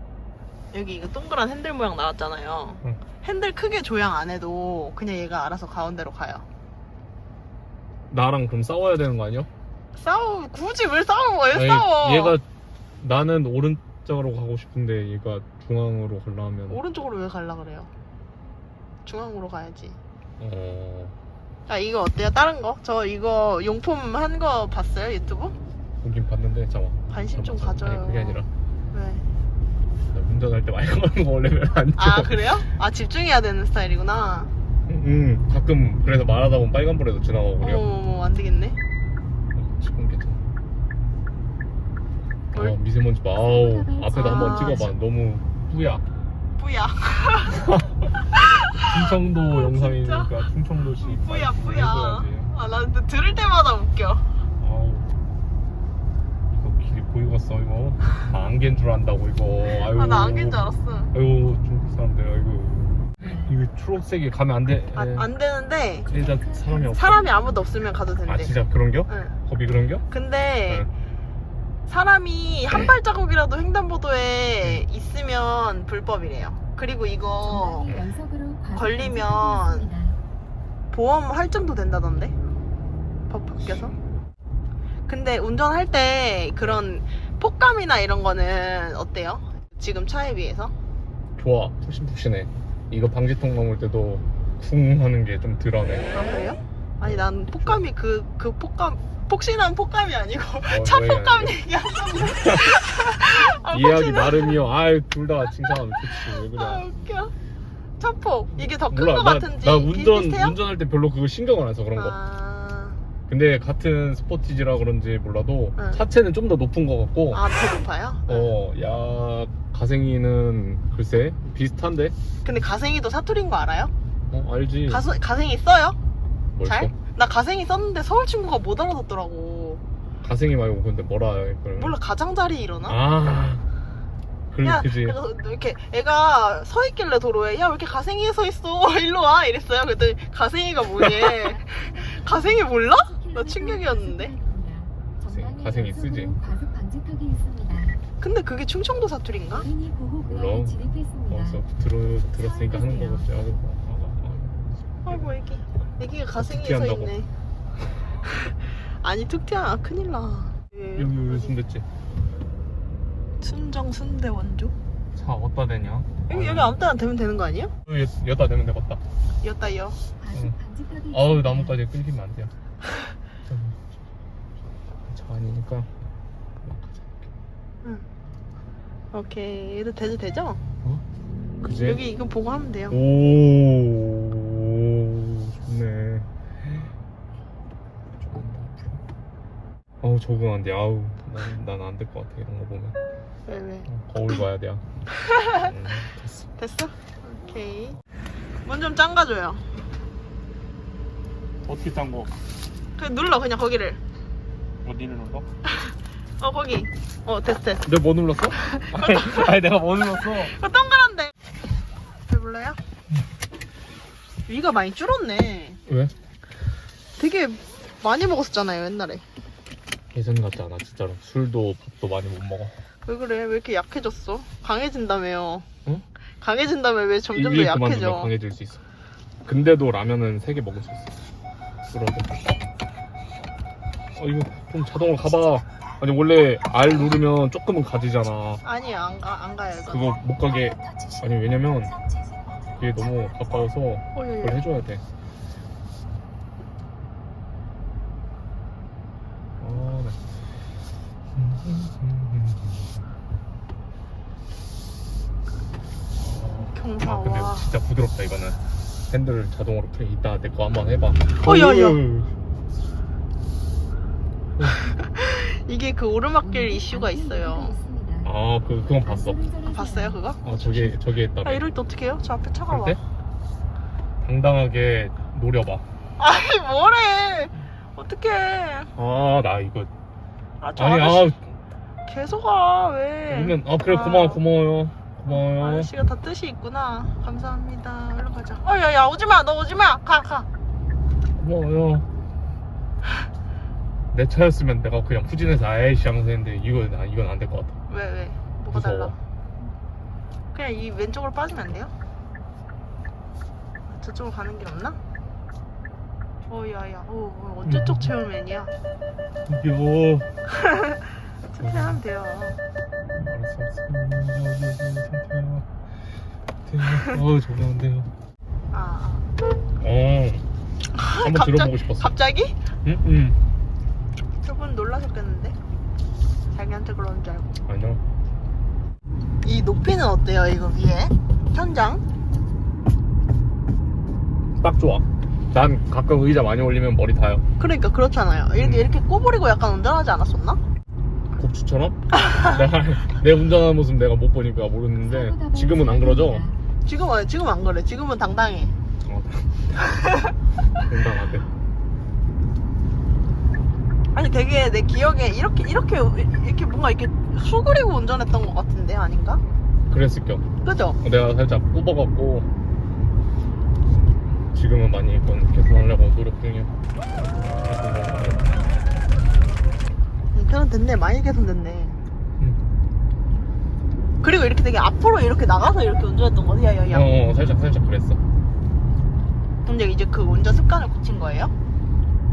여기 이거 동그란 핸들 모양 나왔잖아요. 응. 핸들 크게 조향 안 해도 그냥 얘가 알아서 가운데로 가요. 나랑 그럼 싸워야 되는 거 아니야? 싸우 굳이 왜 싸워? 왜 아니, 싸워? 얘가 나는 오른쪽으로 가고 싶은데 얘가 중앙으로 가려면 오른쪽으로 왜 갈라 그래요? 중앙으로 가야지. 어 아 이거 어때요? 다른 거? 저 이거 용품 한 거 봤어요 유튜브? 보긴 봤는데 잠깐 관심 좀 가져요. 아니 그게 아니라 왜? 나 운전할 때 가는 거 원래 별안 줘. 아 그래요? 아 집중해야 되는 스타일이구나. 응 가끔 그래서 말하다 보면 빨간불에도 지나가고 그래요. 어머머머 안 되겠네. 어, 지금 괜찮아. 뭘? 아 미세먼지 봐. 아우 앞에다 아, 한번 찍어봐. 진짜. 너무 뿌야. 뿌야. 충청도 영상이니까 충청도시. 뿌야 뿌야. 아나 들을 때마다 웃겨. 보이겠어 이거. 다 안개인 줄 안다고 이거. 아유. 아 나 안개인 줄 알았어. 아유 중국 사람들 아이고. 이거 초록색이 가면 안 돼. 아, 안 되는데 일단 사람이 없어. 사람이 아무도 없으면 가도 된대. 아 진짜 그런겨? 응. 겁이 그런겨? 근데 응. 사람이 한 발자국이라도 횡단보도에 있으면 불법이래요. 그리고 이거 걸리면 보험 할증도 된다던데? 법 바뀌어서? 근데 운전할 때 그런 폭감이나 이런 거는 어때요? 지금 차에 비해서? 좋아 푹신푹신해 이거 방지턱 넘을 때도 쿵 하는 게 좀 덜하네. 아 그래요? 아니 난 폭감이 그 그 폭감 폭신한 폭감이 아니고 어, 차왜 폭감 아니야? 얘기하는. 아, 이해하기 폭신한- 나름이요. 아이 둘다 칭찬하면 좋지. 왜 그래? 아 웃겨. 차폭 이게 더 큰 몰라. 거 나, 같은지 나 운전 비슷해요? 운전할 때 별로 그거 신경을 안써 그런 거. 아, 근데 같은 스포티지라 그런지 몰라도 응. 차체는 좀 더 높은 것 같고. 아, 더 높아요? 어, 야 가생이는 글쎄 비슷한데. 근데 가생이도 사투리인 거 알아요? 어 알지. 가수, 가생이 써요? 뭘 잘? 써? 나 가생이 썼는데 서울 친구가 못 알아듣더라고. 가생이 말고 근데 뭐라 해 그걸. 몰라 가장자리 이러나? 아. 그 야, 그지. 그래서 이렇게 애가 서 있길래 도로에 야 왜 이렇게 가생이에 서 있어 일로 와 이랬어요. 그랬더니 가생이가 뭐니? 가생이 몰라? 나 충격이었는데. 가생이 쓰지. 과속 방지턱이 있습니다. 근데 그게 충청도 사투리인가? 어린이 보호 구역에 물론. 진입했습니다. 어서 들어 들었으니까 하는 거겠지. 아이고, 아, 아, 애기 애기가 가생이에 서 툭튀한다고. 있네. 아니 툭튀야 큰일 나. 아. 여기 여기 순댔지. 순정 순대 원조? 차 어디다 대냐? 여기 여기 아무 때나 되면 되는 거 아니에요? 여기 여기다 대면 되겠다. 방지턱이 있습니다. 아우 나무까지 끊기면 안 돼요. 차 아니니까. 응. 오케이 얘도 돼도 되죠? 그지? 여기 이거 보고 하면 돼요. 오 좋네. 조금 더 앞으로. 아우 적응 안 돼. 아우 난난 안될 것 같아 이런 거 보면. 왜 왜? 어, 거울 봐야 돼요. 음, 됐어. 됐어? 오케이. 문 좀 잠가줘요. 어떻게 짠 거? 그 눌러 그냥 거기를. 어디를 눌러? 어 거기. 어 됐어 됐어. 내가 뭐 눌렀어? 아니, 아니 내가 뭐 눌렀어? 그 동그란데. 배불러요? 위가 많이 줄었네. 왜? 되게 많이 먹었었잖아요 옛날에. 예전 같지 않아 진짜로. 술도 밥도 많이 못 먹어. 왜 그래? 왜 이렇게 약해졌어? 강해진다며요. 응? 강해진다며 왜 점점 더 그만두면 약해져? 강해질 수 있어. 근데도 라면은 3개 먹을 수 있어. 그러고. 어 이거 좀 자동으로 가봐. 아니 원래 R 누르면 조금은 가지잖아. 아니 안가안 가요 이거. 그거 못 가게. 아니 왜냐면 이게 너무 가까워서 예, 그걸 예. 해줘야 돼. 아, 네. 아 근데 경사와. 진짜 부드럽다 이거는 핸들 자동으로 플레이 이따 내 거 한번 해봐 어, 야, 야. 어휴. 이게 그 오르막길 이슈가 있어요. 아 그, 그건 봤어 아, 봤어요 그거? 아 저기 저기 했다며 아 이럴 때 어떻게 해요? 저 앞에 차가 와. 그럴 때? 당당하게 노려봐 아니 뭐래? 어떡해? 아 나 이거 아, 저 아니 아저씨 아 계속 와 왜? 그러면 아 그래 아. 고마워 고마워요 고마워요 아저씨가 다 뜻이 있구나. 감사합니다. 얼른 가자. 어, 야, 야, 오지 마. 너 오지 마. 가, 가. 고마워요 내 차였으면 내가 그냥 후진해서 아이씨 하면서 했는데 이거 나 이건 안 될 것 같아 왜, 왜? 뭐가 무서워 달라? 그냥 이 왼쪽으로 빠지면 안 돼요? 저쪽으로 가는 길 없나? 어, 야, 야. 어, 어, 어쩔 체험맨이야. 이거 천천히 하면 돼요. 알았어 알았어 어안 돼요 아, 어 한번 갑자- 들어보고 싶었어 갑자기? 응? 응 놀라셨겠는데? 자기한테 그러는 줄 알고. 아니요 이 높이는 어때요, 이거 위에? 천장? 딱 좋아 난 가끔 의자 많이 올리면 머리 다요 그러니까 그렇잖아요. 이렇게, 음. 이렇게 꼬부리고 약간 운전하지 않았었나? 고추처럼? 내가 내 운전하는 모습 내가 못 보니까 모르는데 지금은 안 그러죠? 지금은, 지금 안 그래. 지금은 당당해. 어. 당당하게 아니 되게 내 기억에 이렇게 이렇게 이렇게 뭔가 이렇게 수그리고 운전했던 것 같은데 아닌가? 그랬을 겸 그죠? 내가 살짝 굽어갖고 지금은 많이 그건 개선하려고 노력 중이야 응, 개선됐네 많이 개선됐네. 응. 그리고 이렇게 되게 앞으로 이렇게 나가서 이렇게 운전했던 거지 야야야. 어, 어 살짝 살짝 그랬어 근데 이제 그 운전 습관을 고친 거예요?